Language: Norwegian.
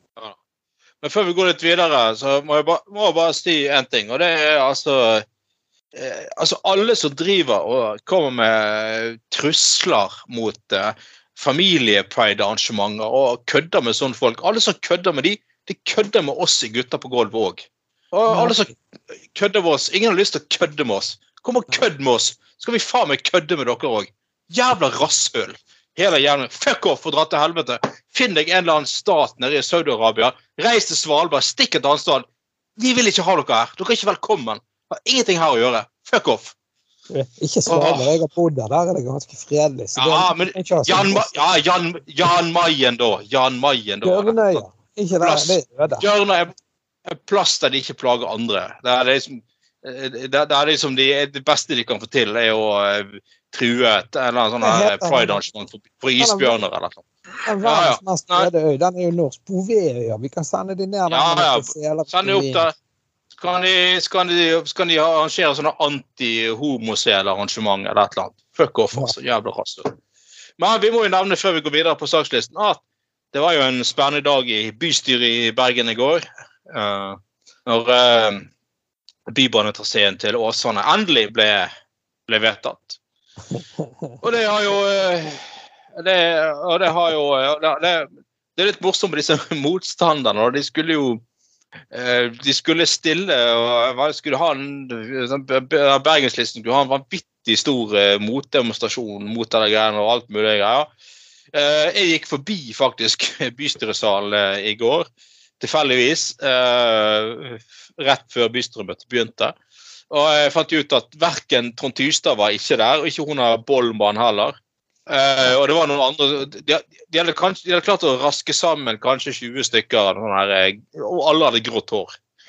ja. Men før vi går litt videre, så må jeg bare, må jeg bare si én ting. Og det er altså eh, Altså, alle som driver og kommer med trusler mot eh, familiepride-arrangementer og kødder med sånne folk Alle som kødder med de, de kødder med oss i Gutter på gulvet òg. Og alle som kødder med oss Ingen har lyst til å kødde med oss. Kom og kødd med oss, skal vi faen meg kødde med dere òg. Jævla rasshøl. Hele jævla Fuck off og dra til helvete. Finn deg en eller annen stat nede i Saudi-Arabia. Reis til Svalbard. Stikk et annet sted. Vi vil ikke ha dere her. Dere er ikke velkommen. Har ingenting her å gjøre. Fuck off. Ikke Svalbard, jeg har bodd der. Der er det ganske fredelig. så Ja, men Jan, ja, Jan, Jan Mayen, da. Jan Mayen, da. Bjørnøya. Ikke der, det er øde. Bjørnøya er plass der de ikke plager andre. Det er liksom, det er, er liksom de, det beste de kan få til, er å eh, true et eller annet sånn pride-arrangement for, for isbjørner eller noe. Den Ja, ja. verdens mest øde øy, den er jo norsk. Bouvetøya. Vi kan sende de ned der. Ja, ja. Send det opp der. Så kan de, skal, de, skal de arrangere sånne anti-homosel-arrangement eller et eller annet. Fuck off, altså. Jævla rasshøl. Men vi må jo nevne før vi går videre på sakslisten, at det var jo en spennende dag i bystyret i Bergen i går. Uh, når uh, bybanetraseen til Åsane endelig ble, ble vedtatt. Og det har jo uh, det, Og det har jo det, det, er litt morsomt med disse motstanderne. De skulle jo de skulle stille og skulle ha en, Bergenslisten skulle ha en vanvittig stor eh, motdemonstrasjon mot de greiene og alt mulig greier. Eh, jeg gikk forbi faktisk bystyresalen eh, i går, tilfeldigvis. eh, rett før bystyremøtet begynte. Og jeg fant ut at verken Trond Tystad var ikke der, og ikke hun har Bollmann heller. Eh, og det var noen andre De, de, hadde kanskje, de hadde klart å raske sammen kanskje 20 stykker, her, eh, og alle hadde grått hår.